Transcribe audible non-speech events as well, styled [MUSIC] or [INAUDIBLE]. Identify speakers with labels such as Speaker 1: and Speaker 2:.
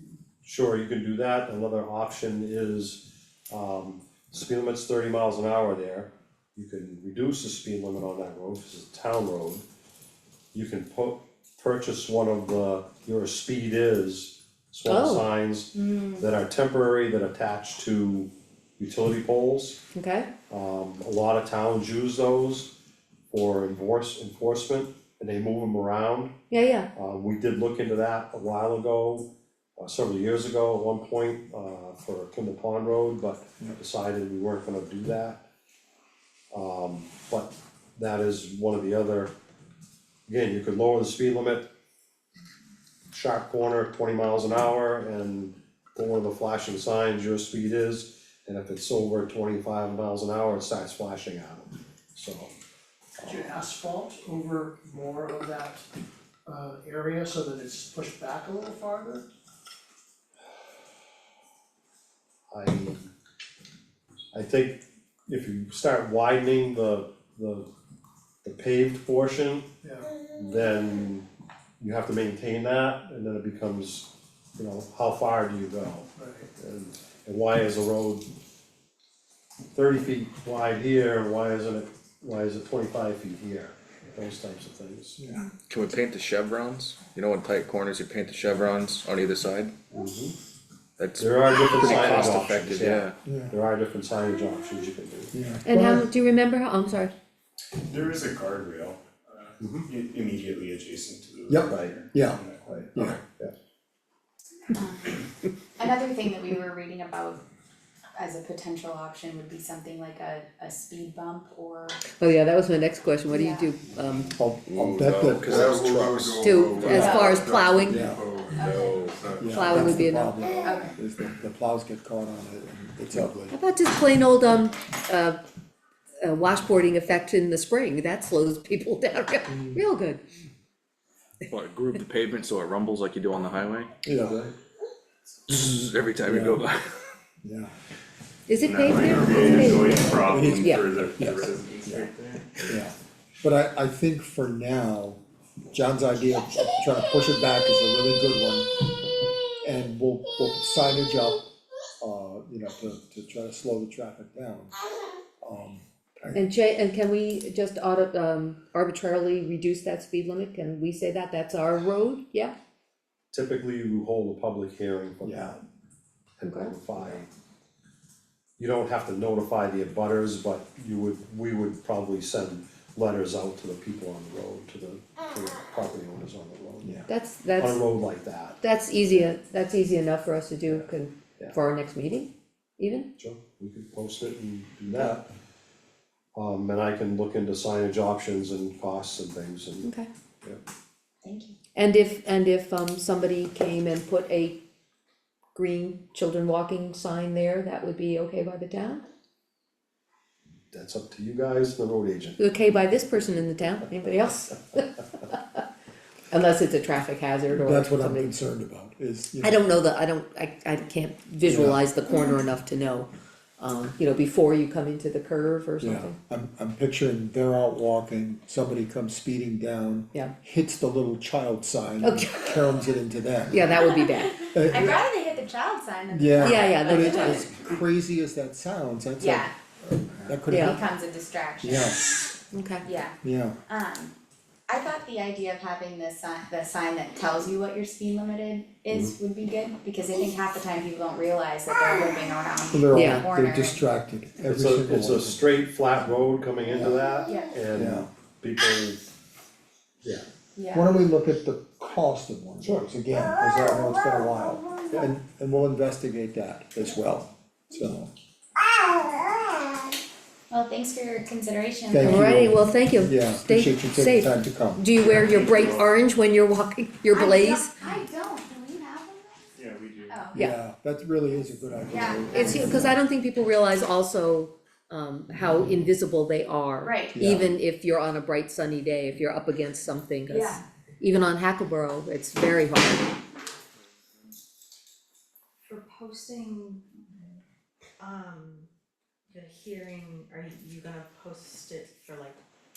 Speaker 1: sure, you can do that, another option is, um, speed limit's thirty miles an hour there. You can reduce the speed limit on that road, cause it's a town road. You can put, purchase one of the, your speed is
Speaker 2: Oh.
Speaker 1: swamp signs that are temporary, that attach to utility poles.
Speaker 2: okay?
Speaker 1: Um, a lot of towns use those for enforce, enforcement, and they move them around.
Speaker 2: Yeah, yeah,
Speaker 1: Um, we did look into that a while ago, uh, several years ago at one point, uh, for Kimball Pond Road, but decided we weren't gonna do that. Um, but that is one of the other, again, you could lower the speed limit, sharp corner, twenty miles an hour, and put one of the flashing signs, your speed is, and if it's over twenty-five miles an hour, it starts flashing at them, so.
Speaker 3: Could you asphalt over more of that uh area so that it's pushed back a little farther?
Speaker 1: I, I think if you start widening the, the, the paved portion,
Speaker 3: Yeah,
Speaker 1: then you have to maintain that, and then it becomes, you know, how far do you go?
Speaker 3: right,
Speaker 1: And, and why is a road thirty feet wide here, and why isn't it, why is it twenty-five feet here? Those types of things.
Speaker 3: yeah,
Speaker 4: Can we paint the chevrons? You know, in tight corners, you paint the chevrons on either side?
Speaker 1: Mhm.
Speaker 4: That's
Speaker 1: There are different
Speaker 4: pretty
Speaker 1: signage
Speaker 4: cost effective,
Speaker 1: options, yeah,
Speaker 4: yeah.
Speaker 3: yeah,
Speaker 1: there are different signage options you can do.
Speaker 3: yeah.
Speaker 2: and how, do you remember how, I'm sorry,
Speaker 5: There is a guardrail uh,
Speaker 1: Mhm.
Speaker 5: i- immediately adjacent to the.
Speaker 3: Mm-hmm. Yep.
Speaker 1: Right.
Speaker 3: Yeah.
Speaker 1: Right.
Speaker 3: Yeah.
Speaker 6: Another thing that we were reading about as a potential option would be something like a, a speed bump or,
Speaker 2: oh yeah, that was my next question, what do you do, um,
Speaker 4: Ooh,
Speaker 7: bet
Speaker 4: no,
Speaker 7: that-
Speaker 4: Cause that was trucks.
Speaker 2: to, as far as plowing?
Speaker 7: Yeah.
Speaker 6: Okay.
Speaker 7: Yeah,
Speaker 2: Plowing would be enough.
Speaker 7: That's the problem,
Speaker 6: okay,
Speaker 7: is the, the plows get caught on it and it's ugly.
Speaker 2: How about just plain old, um, uh, uh, washboarding effect in the spring, that slows people [LAUGHS] down real, real good.
Speaker 4: What, groove the pavement so it rumbles like you do on the highway?
Speaker 7: Yeah,
Speaker 4: Zzz, Every time you go by.
Speaker 7: yeah.
Speaker 2: Is it
Speaker 5: That
Speaker 2: paved
Speaker 5: might
Speaker 2: there?
Speaker 5: be a
Speaker 2: It's paved.
Speaker 5: noise problem
Speaker 2: Yeah.
Speaker 5: for the the
Speaker 7: Yes.
Speaker 5: residents
Speaker 7: Yeah.
Speaker 5: right there.
Speaker 7: Yeah, but I, I think for now, John's idea of trying to push it back is a really good one. And we'll, we'll put signage up, uh, you know, to, to try to slow the traffic down. Um,
Speaker 2: And Jay, and can we just auto, um, arbitrarily reduce that speed limit, can we say that, that's our road, yeah?
Speaker 1: typically you hold a public hearing for
Speaker 7: Yeah.
Speaker 1: that. And
Speaker 2: Okay.
Speaker 1: notify. You don't have to notify the abutters, but you would, we would probably send letters out to the people on the road, to the, to the property owners on the road.
Speaker 7: yeah,
Speaker 2: That's,
Speaker 1: On a
Speaker 2: that's,
Speaker 1: road like that,
Speaker 2: that's easy, that's easy enough for us to do, can, for our next meeting, even?
Speaker 1: Sure, we could post it and do that. Um, and I can look into signage options and costs and things and,
Speaker 2: Okay.
Speaker 1: yeah.
Speaker 6: thank you.
Speaker 2: And if, and if, um, somebody came and put a green children walking sign there, that would be okay by the town?
Speaker 1: that's up to you guys, the road agent.
Speaker 2: Okay by this person in the town, anybody else? [LAUGHS] Unless it's a traffic hazard or
Speaker 7: that's what I'm
Speaker 2: something.
Speaker 7: concerned about, is, you
Speaker 2: I
Speaker 7: know,
Speaker 2: don't know the, I don't, I, I can't visualize the corner enough to know, um, you know, before you come into the curve or
Speaker 7: yeah,
Speaker 2: something.
Speaker 7: I'm, I'm picturing they're out walking, somebody comes speeding down.
Speaker 2: Yeah.
Speaker 7: Hits the little child sign, and
Speaker 2: Okay.
Speaker 7: caroms it into Uh, that.
Speaker 2: Yeah, that would be bad. [LAUGHS]
Speaker 6: I'd rather they hit the child sign than.
Speaker 7: Yeah.
Speaker 2: Yeah, yeah,
Speaker 7: But
Speaker 2: the
Speaker 7: it,
Speaker 2: child.
Speaker 7: as crazy as that sounds, that's like,
Speaker 6: Yeah,
Speaker 7: that could
Speaker 2: Yeah. Uh,
Speaker 7: happen,
Speaker 6: becomes a distraction.
Speaker 7: yeah,
Speaker 2: Okay.
Speaker 6: Yeah,
Speaker 7: yeah,
Speaker 6: um, I thought the idea of having the sign, the sign that tells you what your speed limited is
Speaker 7: Mm-hmm.
Speaker 6: would be good, because I think half the time people don't realize that they're moving
Speaker 7: So
Speaker 6: around.
Speaker 7: they're
Speaker 2: Yeah.
Speaker 7: all,
Speaker 6: Corner.
Speaker 7: they're distracted, every
Speaker 1: It's
Speaker 7: single
Speaker 1: a,
Speaker 7: one.
Speaker 1: it's a straight, flat road coming into that.
Speaker 6: Yeah.
Speaker 7: Yeah.
Speaker 1: And people, yeah,
Speaker 7: Why
Speaker 6: Yeah,
Speaker 7: don't we look at the cost of one of
Speaker 1: Sure.
Speaker 7: those again, cause I know it's been a while, and, and we'll investigate that as well, so,
Speaker 6: well, thanks for your consideration.
Speaker 7: Thank you.
Speaker 2: Alrighty, well, thank you.
Speaker 7: yeah,
Speaker 2: Stay
Speaker 7: appreciate you taking
Speaker 2: safe.
Speaker 7: time to come.
Speaker 2: Do you wear your bright orange when you're walking, your blaze?
Speaker 6: I don't, I don't, do we have them?
Speaker 5: Yeah, we do.
Speaker 6: Oh.
Speaker 2: Yeah.
Speaker 7: That really is a good idea.
Speaker 6: Yeah.
Speaker 2: It's, cause I don't think people realize also, um, how invisible they are.
Speaker 6: Right.
Speaker 7: Yeah.
Speaker 2: Even if you're on a bright sunny day, if you're up against something, 'cause
Speaker 6: Yeah.
Speaker 2: even on Hackleboro, it's very hard.
Speaker 8: For posting, um, the hearing, are you gonna post it for like